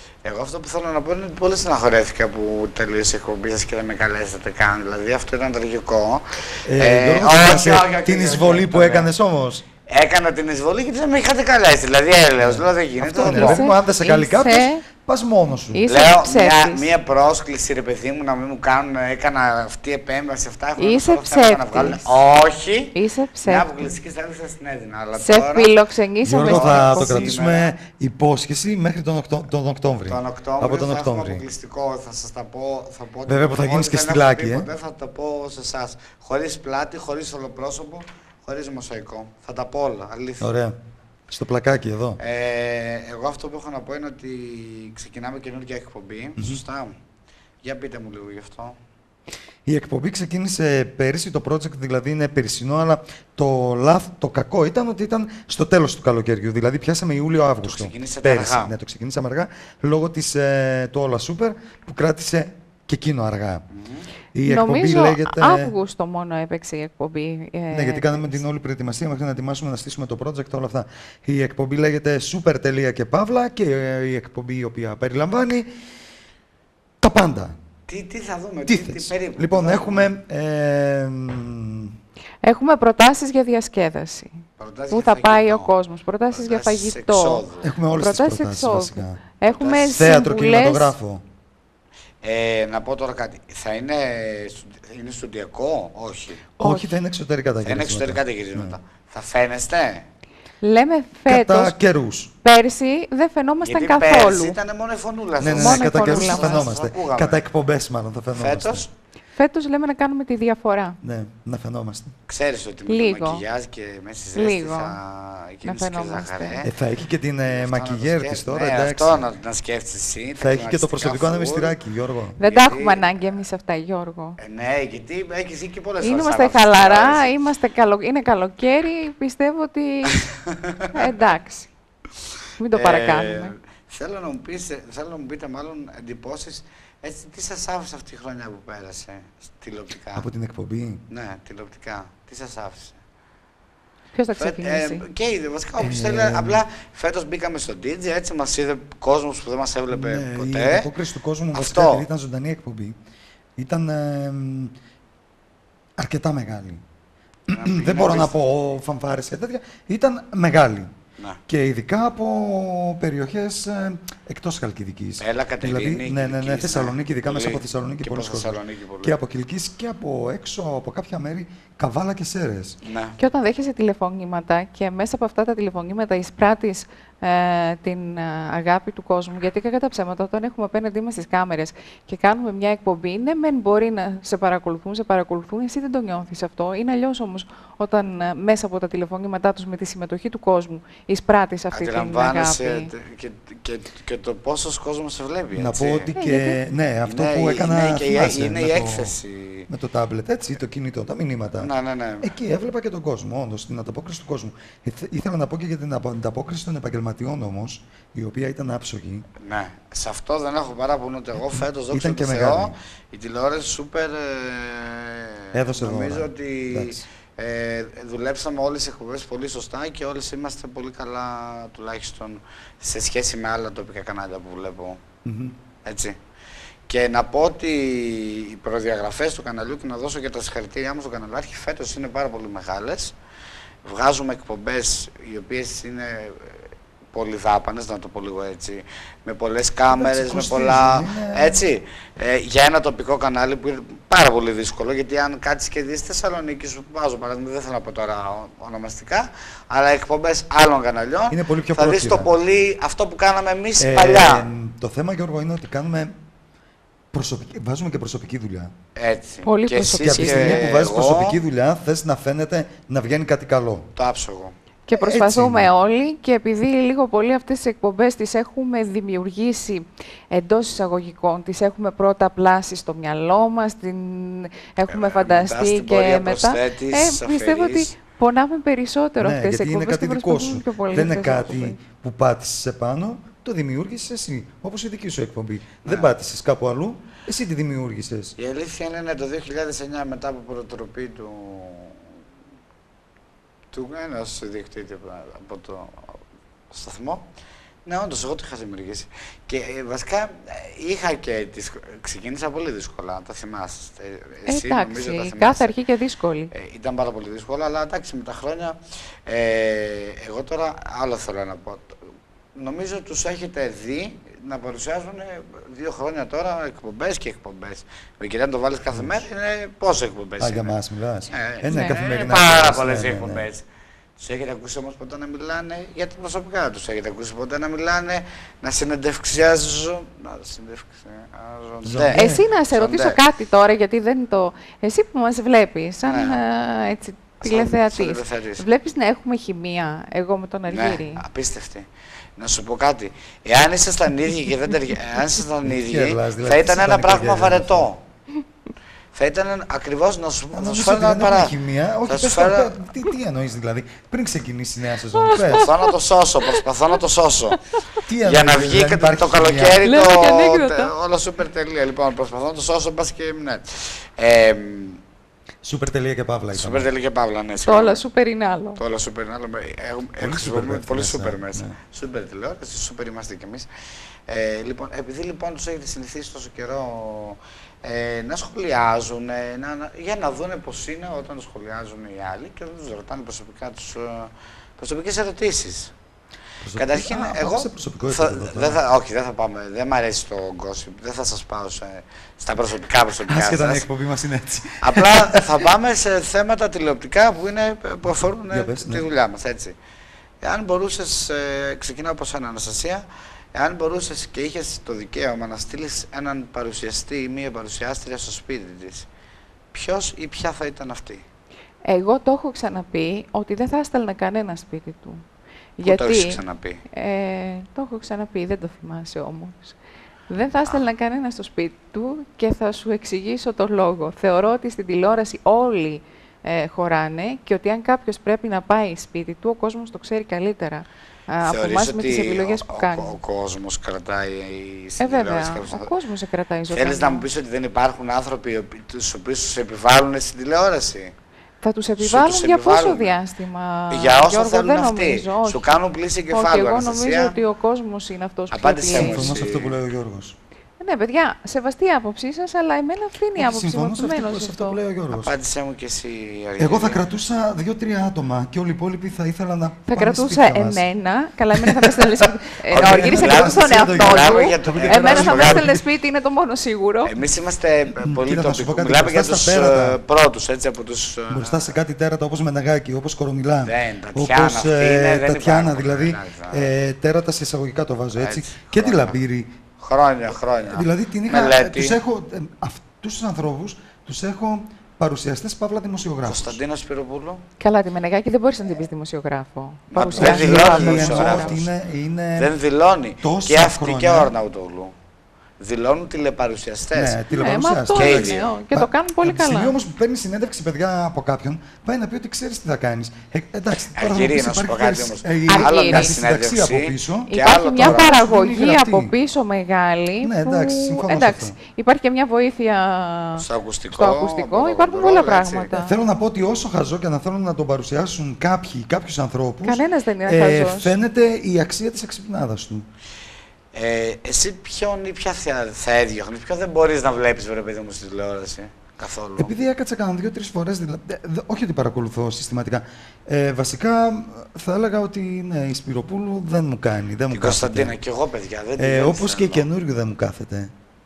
Εγώ αυτό που θέλω να πω είναι ότι πολύ στεναχωρέθηκα που τελείωσε η εκπομπή σας και δεν με καλέσατε καν. Δηλαδή αυτό ήταν τραγικό. Ε, Γιώργος, όχι, θυμάσαι όχι, όχι, την όχι, εισβολή όχι, που βέβαια. έκανες όμως; Έκανα την εισβολή και δεν με είχατε καλέσει. Δηλαδή έλεος, λέω δεν γίνεται. Αυτό θα είναι. πω. Ρε παιδί μου, αν δεν σε καλεί Είσαι- κάποιος, πας μόνος σου. Είσαι Λέω μια, ψεύτης. μια πρόσκληση ρε παιδί μου να μην μου κάνουν, έκανα αυτή η επέμβαση, αυτά έχουν Είσαι όλα αυτά έπρεπε να ψεύτης. βγάλουν. Όχι. Είσαι Μια ψεύτης. αποκλειστική στάση θα την έδινα. Αλλά Σε τώρα, φιλοξενήσαμε Γιώργο, στην θα το εκπομπή. κρατήσουμε υπόσχεση μέχρι τον, Οκτώ- τον Οκτώβρη. τον Οκτώβριο Από τον θα έχουμε Οκτώβρη. αποκλειστικό, θα σας τα πω. Θα πω Βέβαια που θα ό,τι γίνεις και δεν στη έχω Λάκη, πει ε. ποτέ, θα τα πω σε εσάς. Χωρίς πλάτη, χωρίς ολοπρόσωπο, χωρίς μοσαϊκό. Θα τα πω όλα, αλήθεια. Ωραία. Στο πλακάκι εδώ. Ε, εγώ αυτό που έχω να πω είναι ότι ξεκινάμε καινούργια εκπομπή. Σωστά. Για πείτε μου λίγο γι' αυτό. Η εκπομπή ξεκίνησε πέρυσι, το project δηλαδή είναι περσινό, αλλά το, λάθ, το κακό ήταν ότι ήταν στο τέλος του καλοκαιριού. Δηλαδή πιάσαμε Ιούλιο-Αύγουστο. ξεκινήσατε πέρυσι. αργά. Ναι, το ξεκινήσαμε αργά, λόγω της, ε, του Όλα Super που κράτησε και εκείνο αργά. Η εκπομπή Νομίζω λέγεται... Αύγουστο μόνο έπαιξε η εκπομπή. ε, Ναι, γιατί κάναμε την όλη προετοιμασία μέχρι να ετοιμάσουμε να στήσουμε το project, όλα αυτά. Η εκπομπή λέγεται Super και Παύλα και ε, η εκπομπή η οποία περιλαμβάνει τα πάντα. Τι, τι θα δούμε, Τι τι, τι θες. περίπου. Λοιπόν, τι θα δούμε. έχουμε... ε, μ, Έχουμε προτάσεις για διασκέδαση. Προτάσεις Πού για θα πάει φαγητό. ο κόσμος. Προτάσεις για Προτάσεις φαγητό. εξόδου. Έχουμε όλες τις Προτάσεις προτάσεις εξόδου. βασικά. Έχουμε Προτάσεις Θέατρο, συμβουλές. κινηματογράφο. Ε, να πω τώρα κάτι. Θα είναι, στου- είναι στοντιακό, όχι. Όχι, Όχι. θα είναι εξωτερικά τα Θα είναι γυρίσματα. εξωτερικά τα γυρίσματα. Θα φαίνεστε; Λέμε Κατά φέτος, καιρούς. πέρσι δεν φαινόμασταν Γιατί καθόλου. πέρσι ήταν μόνο η φωνούλα Ναι, ναι, σας. ναι, Μόνο κατά η καιρούς θα φωνούλα μας. φαινόμαστε. Σας ακούγαμε. Κατά εκπομπές, μάλλον θα φαινόμαστε. Φέτος, Φέτος λέμε να κάνουμε τη διαφορά. Ναι, να φαινόμαστε. ξέρεις ότι με Λίγο. το μακιγιάζ και μέσα στη ζέστη Λίγο. θα γίνεις και φαινόμαστε. ζαχαρέ. Ε, θα έχει και την ε, Αυτό να το μακιγέρ σκέφ- τη τώρα, ναι, εντάξει. αυτό να, να σκέφτεσαι εσύ. Θα έχει και το κλιματιστικά προσωπικό φουλ. ανεμιστηράκι, Γιώργο. Δεν τα Γιατί- έχουμε ανάγκη εμείς αυτά, Γιώργο. Ε, ναι, γιατί έχεις δει και πολλές φορές. Είμαστε Σάββατο στην χαλαρά, τηλεόραση. είμαστε καλο... είναι καλοκαίρι, πιστεύω ότι ε, εντάξει. Μην το Ε, παρακάνουμε. θέλω, να μου πεις, ε, θέλω να μου πείτε μάλλον εντυπώσεις. Έτσι, τι σας άφησε αυτή η χρονιά που πέρασε τηλεοπτικά; Από την εκπομπή; Ναι, τηλεοπτικά. Τι σας άφησε; Ποιος θα Φε- ξεκινήσει; ε, και είδε, βασικά όποιος Ε, θέλει. Απλά φέτος μπήκαμε στο DJ, έτσι μας είδε κόσμος που δεν μας έβλεπε Ναι, Η ποτέ. απόκριση του κόσμου Αυτό. βασικά επειδή ήταν ζωντανή εκπομπή. Ήταν ε, μ, αρκετά μεγάλη. Δεν μπορώ να πω φανφάρες και τέτοια. Ήταν μεγάλη. Ναι. Και ειδικά από περιοχές ε, εκτός Χαλκιδικής. Έλα, Κατερίνη, Δηλαδή, ναι, ναι, ναι, Κιλκής, Θεσσαλονίκη, ειδικά πολύ. μέσα από Θεσσαλονίκη Και πολλοί από κόσμος. Θεσσαλονίκη πολύ. Και από Κιλκής και από έξω, από κάποια μέρη, Καβάλα και Σέρες. Ναι. Και όταν δέχεσαι τηλεφωνήματα και μέσα από αυτά τα τηλεφωνήματα εισπράττεις ε, την ε, αγάπη του κόσμου, γιατί κατά τα ψέματα όταν έχουμε απέναντί μας τις κάμερες και κάνουμε μια εκπομπή, ναι μεν μπορεί να σε παρακολουθούν, σε παρακολουθούν, εσύ δεν το νιώθεις αυτό. Είναι αλλιώς όμως όταν ε, μέσα από τα τηλεφωνήματά τους με τη συμμετοχή του κόσμου εισπράττεις αυτή την Αντιλαμβάνεσαι αγάπη. τε- και, και, και το πόσος κόσμος σε βλέπει. Να έτσι. πω ότι Ε, και. γιατί- Ναι, αυτό Είναι- που έκανα. είναι και η- θυμάσαι, είναι με η το- έκθεση. Με το τάμπλετ, έτσι, το κινητό, τα μηνύματα. Ναι, ναι, ναι. Εκεί έβλεπα και τον κόσμο, όντως, την ανταπόκριση του κόσμου. Ήθε- Ήθελα να πω και για την απο- ανταπόκριση των επαγγελματιών όμως, η οποία ήταν άψογη. Ναι, σε αυτό δεν έχω παράπονο ούτε εγώ. Φέτος, δόξα Ήταν τω και Θεώ, μεγάλη. η τηλεόραση σούπερ. Ε, Έδωσε Νομίζω δώρα. ότι Εντάξει. ε, δουλέψαμε όλες τις εκπομπές πολύ σωστά και όλες είμαστε πολύ καλά, τουλάχιστον σε σχέση με άλλα τοπικά κανάλια που βλέπω. Μμμ. Έτσι. Και να πω ότι οι προδιαγραφές του καναλιού και να δώσω και τα συγχαρητήριά μου στον καναλάρχη φέτος είναι πάρα πολύ μεγάλες. Βγάζουμε εκπομπές οι οποίες είναι ε, πολύ δάπανες, να το πω λίγο έτσι, με πολλές κάμερες, με κοστίζει, πολλά... είναι- Έτσι, ε, για ένα τοπικό κανάλι που είναι πάρα πολύ δύσκολο, γιατί αν κάτσεις και δεις Θεσσαλονίκη, σου βάζω παράδειγμα, δεν θέλω να πω τώρα ο- ονομαστικά, αλλά εκπομπές άλλων καναλιών, Είναι πολύ πιο θα δεις το πρόχειρα. πολύ αυτό που κάναμε εμείς Ε, παλιά. το θέμα, Γιώργο, είναι ότι κάνουμε προσωπική, βάζουμε και προσωπική δουλειά. Έτσι. Πολύ και προσωπική. Και εσείς από τη στιγμή που βάζεις εγώ, προσωπική δουλειά, θες να φαίνεται να βγαίνει κάτι καλό. Το άψογο. Και Έτσι προσπαθούμε είναι. όλοι και επειδή λίγο πολύ αυτές τις εκπομπές τις έχουμε δημιουργήσει εντός εισαγωγικών, τις έχουμε πρώτα πλάσει στο μυαλό μας, την έχουμε Ε, φανταστεί μετά στην και πορεία μετά. προσθέτεις, ε, πιστεύω ότι αφαιρείς. πονάμε περισσότερο ναι, αυτές τις γιατί είναι εκπομπές κάτι και δικό προσπαθούμε σου. πιο πολύ Δεν είναι αυτές τις κάτι εκπομπές. που πάτησες επάνω, το δημιούργησες εσύ. Όπως η δική σου εκπομπή. Ναι. Δεν πάτησες κάπου αλλού, εσύ τη δημιούργησες. Η αλήθεια είναι ναι, το 2009 μετά από προτροπή του, του ενός διοικητήτη από- από το σταθμό, ναι, όντως, εγώ το είχα δημιουργήσει. Και ε, βασικά ε, είχα και τις... Ξεκίνησα πολύ δύσκολα, τα θυμάστε. Ε, Εσύ νομίζω τα εντάξει, θυμάσαι. κάθε αρχή και δύσκολη. Ε, ήταν πάρα πολύ δύσκολο, αλλά εντάξει με τα χρόνια. Ε, εγώ τώρα άλλο θέλω να πω. Νομίζω τους έχετε δει να παρουσιάζουν ε, δύο χρόνια τώρα εκπομπές και εκπομπές. Και αν το βάλεις κάθε μέρα είναι πόσο εκπομπές Α, για είναι. μας μιλάς. Ε, Ε, ναι, ναι, καθημερινά. πάρα εκπομπές, πολλές ναι, ναι, ναι. εκπομπές. Τους έχετε ακούσει όμως ποτέ να μιλάνε για τα προσωπικά τους. Έχετε ακούσει ποτέ να μιλάνε, να συνεντευξιάζουν. Να συνεντευξιάζονται. Ναι. Εσύ να σε ρωτήσω Σαντέ. κάτι τώρα, γιατί δεν το... Εσύ που μας βλέπεις, σαν Ναι. ε, έτσι, Σαν- τηλεθεατής, σαν τηλεθεατής. βλέπεις να έχουμε χημεία, εγώ με τον Αργύρη. Ναι, απίστευτη. Να σου πω κάτι. Εάν ήσασταν ίδιοι και δεν ταιριά... Εάν ήσασταν ίδιοι, Γελάς, δηλαδή, θα τι ήταν ένα σατανικά πράγμα γέλια βαρετό. θα ήταν ακριβώ να σου, Α, θα σου νομίζω φέρω ότι ένα δεν έχουμε παρά. χημεία. Όχι, θα σου πες φέρω... το, τι, τι εννοείς δηλαδή. Πριν ξεκινήσει η νέα σεζόν. πες. Προσπαθώ να το σώσω, προσπαθώ να το σώσω. Τι Για να εννοείς, βγει δεν και υπάρχει το χημεία. καλοκαίρι Λέμε το, και ανέκδοτα. τε- όλο σούπερ τελεία. Λοιπόν, προσπαθώ να το σώσω, μπας και ναι. Ε, Σούπερ τελεία και παύλα. ήταν. σούπερ τελεία και παύλα, ναι. Το συγγνώμη. όλα σούπερ είναι άλλο. Το όλο σούπερ είναι άλλο. με- έχουμε- Πολύ χρησιμοποιούμε σούπερ Πολύ μέσα, σούπερ μέσα. ναι. Σούπερ τηλεόραση, σούπερ είμαστε κι εμείς. Ε, λοιπόν, επειδή λοιπόν τους έχετε συνηθίσει τόσο καιρό ε, να σχολιάζουν, ε, να, να- για να δούνε πώς είναι όταν σχολιάζουν οι άλλοι και όταν τους ρωτάνε προσωπικά τους, ε, προσωπικές ερωτήσεις. Προσωπική- Καταρχήν, Α, πάμε εγώ. σε προσωπικό θα, επίπεδο τώρα. δεν θα, όχι, δεν θα πάμε. Δεν μ' αρέσει το gossip. Δεν θα σας πάω σε, στα προσωπικά προσωπικά. Άσχετα αν η σας. εκπομπή μας είναι έτσι. Απλά θα πάμε σε θέματα τηλεοπτικά που, είναι, που αφορούν ε, Για πες, τη ναι. δουλειά μας, έτσι. Εάν μπορούσες, ε, ξεκινάω από σένα Αναστασία, εάν μπορούσες και είχες το δικαίωμα να στείλεις έναν παρουσιαστή ή μία παρουσιάστρια στο σπίτι της, ποιος ή ποια θα ήταν αυτή; Εγώ το έχω ξαναπεί ότι δεν θα έστελνα κανένα σπίτι του. Πού το έχεις ξαναπεί. Ε, το έχω ξαναπεί, δεν το θυμάσαι όμως. Δεν θα έστελνα κανένα στο σπίτι του και θα σου εξηγήσω το λόγο. Θεωρώ ότι στην τηλεόραση όλοι ε, χωράνε και ότι αν κάποιος πρέπει να πάει σπίτι του, ο κόσμος το ξέρει καλύτερα α, από Θεωρείς εμάς με τις ότι επιλογές ο, που ο, κάνεις. ο, κόσμος κρατάει ε, στην τηλεόραση βέβαια, κάποιους ο άνθρωπους. κόσμος σε κρατάει ζωντανό. Θέλεις να μου πεις ότι δεν υπάρχουν άνθρωποι οι οποίοι- τους οποίους τους επιβάλλουν στην τηλεόραση; Θα τους επιβάλλουν τους για πόσο επιβάλλουν. διάστημα, Για όσα Γιώργο, θέλουν δεν αυτοί. νομίζω. όχι. Σου κάνουν πλήση Όχι, εγκεφάλου, εγώ Αναστασία. νομίζω ότι ο κόσμος είναι αυτός που Απάντησέ θα μου, επιλέγει. Συμφωνώ σε εσύ. αυτό που λέει ο Γιώργος. Ναι, παιδιά, σεβαστή η άποψή σας, αλλά εμένα αυτή είναι η Όχι, άποψή μου. συμφωνώ σε αυτό, επιμένω που- σε σε αυτό που αυτό. λέει ο Γιώργος. Απάντησέ μου και εσύ, Αργύρη. Εγώ θα κρατούσα δύο-τρία άτομα και όλοι οι υπόλοιποι θα ήθελα να Θα πάνε κρατούσα σπίτια μας. εμένα. Καλά, εμένα θα με έστελνε σπίτι. Ε, Όχι, Ο Αργύρης θα μιλάμε κρατούσε τον για το εαυτό μιλάμε του. για το- Εμένα θα με Μεγάλο. έστελνε σπίτι, είναι το μόνο σίγουρο. Εμείς είμαστε ε, πολύ κοίτα, θα σου πω τοπικοί. κάτι, Μιλάμε για μπροστά τους στα πέρατα. πρώτους, έτσι από τους. Μπροστά σε κάτι τέρατα όπως Μενεγάκη, όπως Κορομιλά, Δεν, Τατιάνα όπως αυτή ε, είναι, δεν Τατιάνα, υπάρχουν, δηλαδή εντάξει, ε, τέρατα σε εισαγωγικά το βάζω έτσι, Έτσι, και τη χρόνια. Λαμπύρη. Χρόνια, χρόνια. Δηλαδή την είχα, Μελέτη. τους έχω, ε, αυτούς τους ανθρώπους τους έχω παρουσιαστές παύλα δημοσιογράφους. Κωνσταντίνα Σπυροπούλου. Καλά, τη Μενεγάκη δεν μπορείς να την πεις δημοσιογράφο. Μα Παρουσιάζει δεν δηλώνει πάντα δημοσιογράφος. δημοσιογράφος. ότι είναι, είναι Δεν δηλώνει. τόσα Και αυτή και χρόνια. ο Αρναουτόγλου. Δηλώνουν τηλεπαρουσιαστές. Ναι, Ναι, μα τηλεπαρουσιάστες. αυτό Και οι είναι. δύο. ο, Και το κάνουν πολύ Από τη στιγμή καλά. όμως που παίρνει συνέντευξη, παιδιά, από κάποιον, πάει να πει ότι ξέρεις τι θα κάνεις. Ε, εντάξει, τώρα θα μου Αργυρή, πεις, να σου πω υπάρχει κάτι όμως. ε, η- Άλλο η μια συνταξία συνέντευξη. από πίσω. Και Υπάρχει άλλο μια τώρα. παραγωγή Είναι γραφτή. από πίσω μεγάλη. Ναι, που- εντάξει, συμφωνώ σε εντάξει, αυτό. Υπάρχει και μια βοήθεια Στο ακουστικό. στο ακουστικό. από το Υπάρχουν control, πολλά έτσι. πράγματα. Ε, Θέλω να πω ότι όσο χαζό και να θέλουν να τον παρουσιάσουν κάποιοι, κάποιους ανθρώπους, Κανένας δεν είναι ε, χαζός. φαίνεται η αξία της εξυπνάδας του. Ε, εσύ ποιον ή ποια θα, θα έδιωχνε, ποιον δεν μπορείς να βλέπεις, βρε παιδί μου, στη τηλεόραση. Καθόλου; Επειδή έκατσα κανένα δύο-τρεις φορές, δηλαδή, ε, δε- όχι ότι παρακολουθώ συστηματικά. Ε, βασικά θα έλεγα ότι ναι, η Σπυροπούλου δεν μου κάνει. Δεν μου Την κάθεται. Κωνσταντίνα και εγώ, παιδιά. Δεν την Ε, δεν Όπως και η θέλω. καινούριο δεν μου κάθεται.